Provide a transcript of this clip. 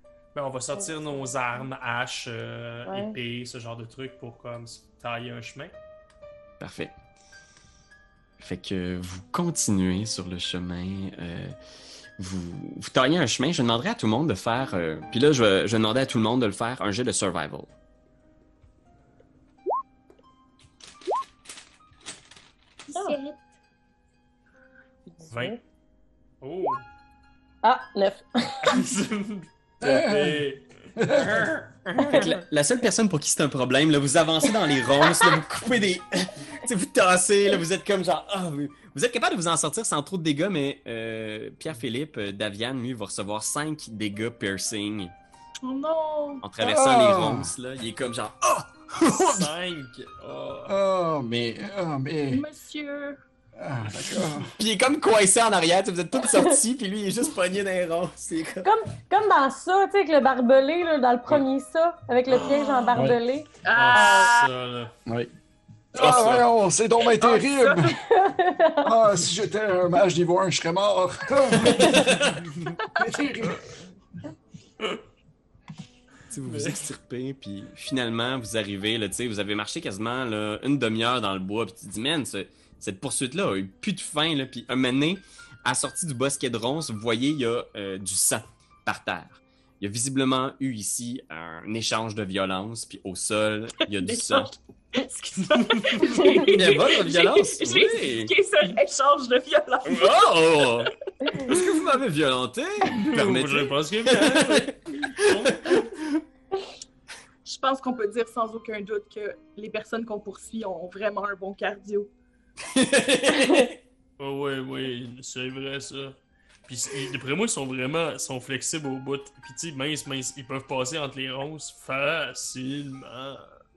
Ben, on va sortir nos armes, haches, euh, Ouais. épées, ce genre de trucs pour comme se tailler un chemin. Parfait. Fait que vous continuez sur le chemin. euh, vous, vous taillez un chemin. Je demanderai à tout le monde de faire. euh, puis là, je, vais- je demandais à tout le monde de le faire un jet de survival. Vingt. Oh! Ah, neuf. Euh, Et- Fait que la, la seule personne pour qui c'est un problème, là, vous avancez dans les ronces, là, vous coupez des. tu sais, vous tassez, là, vous êtes comme genre. ah, vous, vous êtes capable de vous en sortir sans trop de dégâts, mais euh, Pierre-Philippe, euh, Daviane, lui, va recevoir 5 dégâts piercing Oh non! en traversant Ah! les ronces. Là. Il est comme genre. Ah! Cinq! Oh. Oh, mais. Oh, mais. Monsieur! Ah, d'accord. Puis il est comme coincé en arrière, tu sais, vous êtes tous sortis, puis lui, il est juste pogné dans les ronces. C'est comme- Comme dans ça, tu sais, avec le barbelé, là, dans le premier ça, avec le piège en barbelé. Ah, Ah! ça, là. Oui. Ah, Ah, ça. voyons, c'est donc bien terrible! Ah, si j'étais un mage niveau 1, je serais mort! Ah! C'est terrible. Tu sais, vous vous extirpez, puis finalement, vous arrivez, là, tu sais, vous avez marché quasiment là, une demi-heure dans le bois, puis tu te dis, man, ce- cette poursuite-là a eu plus de fin, là, puis un moment donné, à la sortie du bosquet de ronces, vous voyez, il y a euh, du sang par terre. Il y a visiblement eu ici un échange de violence, puis au sol, il y a du sang. Excuse-moi! Il y a votre violence, J'ai- oui. J'ai expliqué ça, échange de violence! Oh! Est-ce que vous m'avez violenté? Je Permettez. pense que- Je pense qu'on peut dire sans aucun doute que les personnes qu'on poursuit ont vraiment un bon cardio. Oh, oui, oui, c'est vrai, ça. Puis, c'est- d'après moi, ils sont vraiment ils sont flexibles au bout. Puis, tu sais, mince, mince, ils peuvent passer entre les ronces facilement.